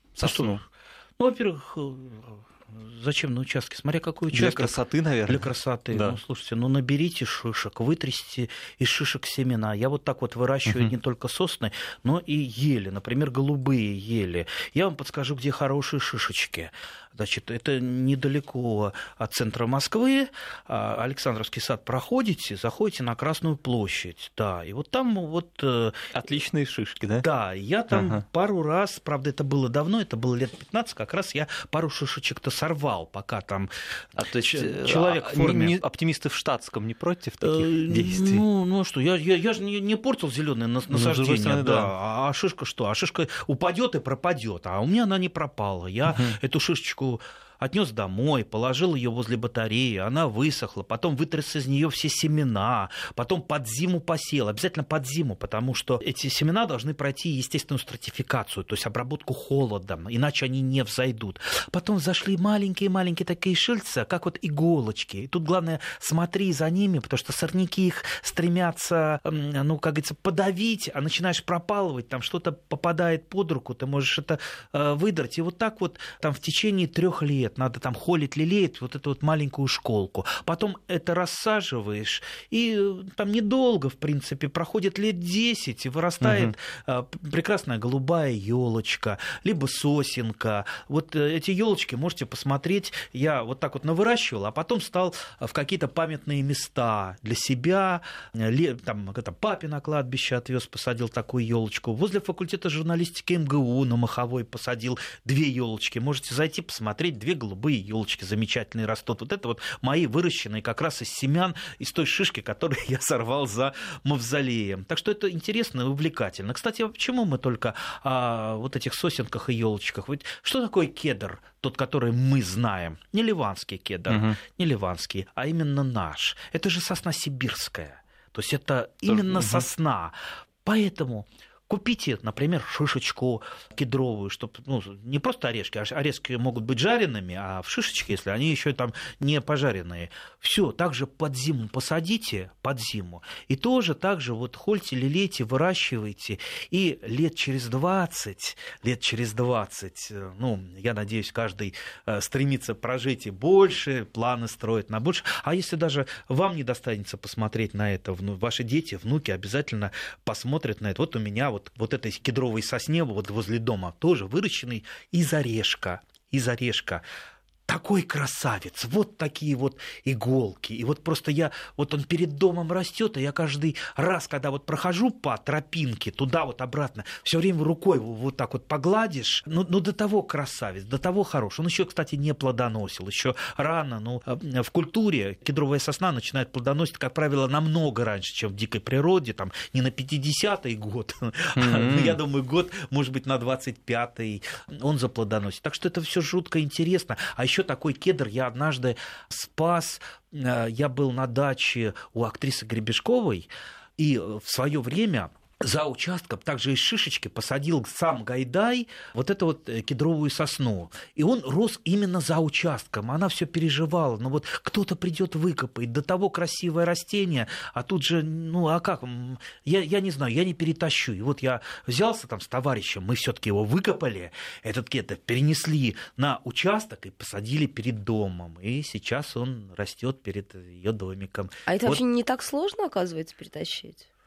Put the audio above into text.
Сосну. Ну, во-первых, э, Зачем на участке? Смотря какой участок. Для красоты, наверное. Для красоты. Да. Ну, слушайте, ну наберите шишек, вытрясите из шишек семена. Я вот так вот выращиваю uh-huh. не только сосны, но и ели, например, голубые ели. Я вам подскажу, где хорошие шишечки. Значит, это недалеко от центра Москвы. А, Александровский сад проходите, заходите на Красную площадь. Да, и вот там вот... Э, Отличные шишки, да? Да, я там ага. пару раз, правда, это было давно, это было лет 15, как раз я пару шишечек-то сорвал, пока там а, то есть, человек а, в форме... Не, оптимисты в штатском не против таких э, действий? Ну, ну что, я, я, я же не, не портил зеленое ну, насаждение, стороны, да. да. А, а шишка что? А шишка упадет и пропадет, а у меня она не пропала. Я угу. эту шишечку 故，отнес домой, положил ее возле батареи, она высохла, потом вытряс из нее все семена, потом под зиму посел, обязательно под зиму, потому что эти семена должны пройти естественную стратификацию, то есть обработку холодом, иначе они не взойдут. Потом зашли маленькие-маленькие такие шильца, как вот иголочки. И тут главное смотри за ними, потому что сорняки их стремятся, ну, как говорится, подавить, а начинаешь пропалывать, там что-то попадает под руку, ты можешь это э, выдрать. И вот так вот там в течение трех лет лет, надо там холить, лелеять вот эту вот маленькую школку. Потом это рассаживаешь, и э, там недолго, в принципе, проходит лет 10, и вырастает угу. прекрасная голубая елочка, либо сосенка. Вот э, эти елочки можете посмотреть. Я вот так вот навыращивал, а потом стал в какие-то памятные места для себя. Там это папе на кладбище отвез, посадил такую елочку. Возле факультета журналистики МГУ на Маховой посадил две елочки. Можете зайти посмотреть две голубые елочки замечательные растут. Вот это вот мои выращенные как раз из семян, из той шишки, которую я сорвал за мавзолеем. Так что это интересно и увлекательно. Кстати, а почему мы только о вот этих сосенках и елочках? Ведь что такое кедр? Тот, который мы знаем. Не ливанский кедр, угу. не ливанский, а именно наш. Это же сосна сибирская. То есть это именно угу. сосна. Поэтому Купите, например, шишечку кедровую, чтобы ну, не просто орешки, а орешки могут быть жареными, а в шишечке, если они еще там не пожаренные. Все, также под зиму посадите, под зиму, и тоже так же вот хольте, лелейте, выращивайте, и лет через 20, лет через 20, э, ну, я надеюсь, каждый э, стремится прожить и больше, планы строить на больше, а если даже вам не достанется посмотреть на это, ваши дети, внуки обязательно посмотрят на это. Вот у меня вот вот, этой кедровой сосне вот возле дома тоже выращенный из орешка, из орешка такой красавец, вот такие вот иголки. И вот просто я, вот он перед домом растет, и я каждый раз, когда вот прохожу по тропинке туда вот обратно, все время рукой вот так вот погладишь, ну, ну до того красавец, до того хорош. Он еще, кстати, не плодоносил, еще рано. Ну, э, в культуре кедровая сосна начинает плодоносить, как правило, намного раньше, чем в дикой природе, там не на 50-й год, mm-hmm. я думаю, год, может быть, на 25-й он заплодоносит. Так что это все жутко интересно. А еще такой кедр я однажды спас. Э, я был на даче у актрисы Гребешковой, и в свое время за участком, также из шишечки, посадил сам Гайдай вот эту вот э, кедровую сосну. И он рос именно за участком. Она все переживала. Ну вот кто-то придет выкопает. До того красивое растение, а тут же, ну а как? Я, я не знаю, я не перетащу. И вот я взялся там с товарищем, мы все-таки его выкопали, этот кедр перенесли на участок и посадили перед домом. И сейчас он растет перед ее домиком. А это вот. вообще не так сложно, оказывается, перетащить?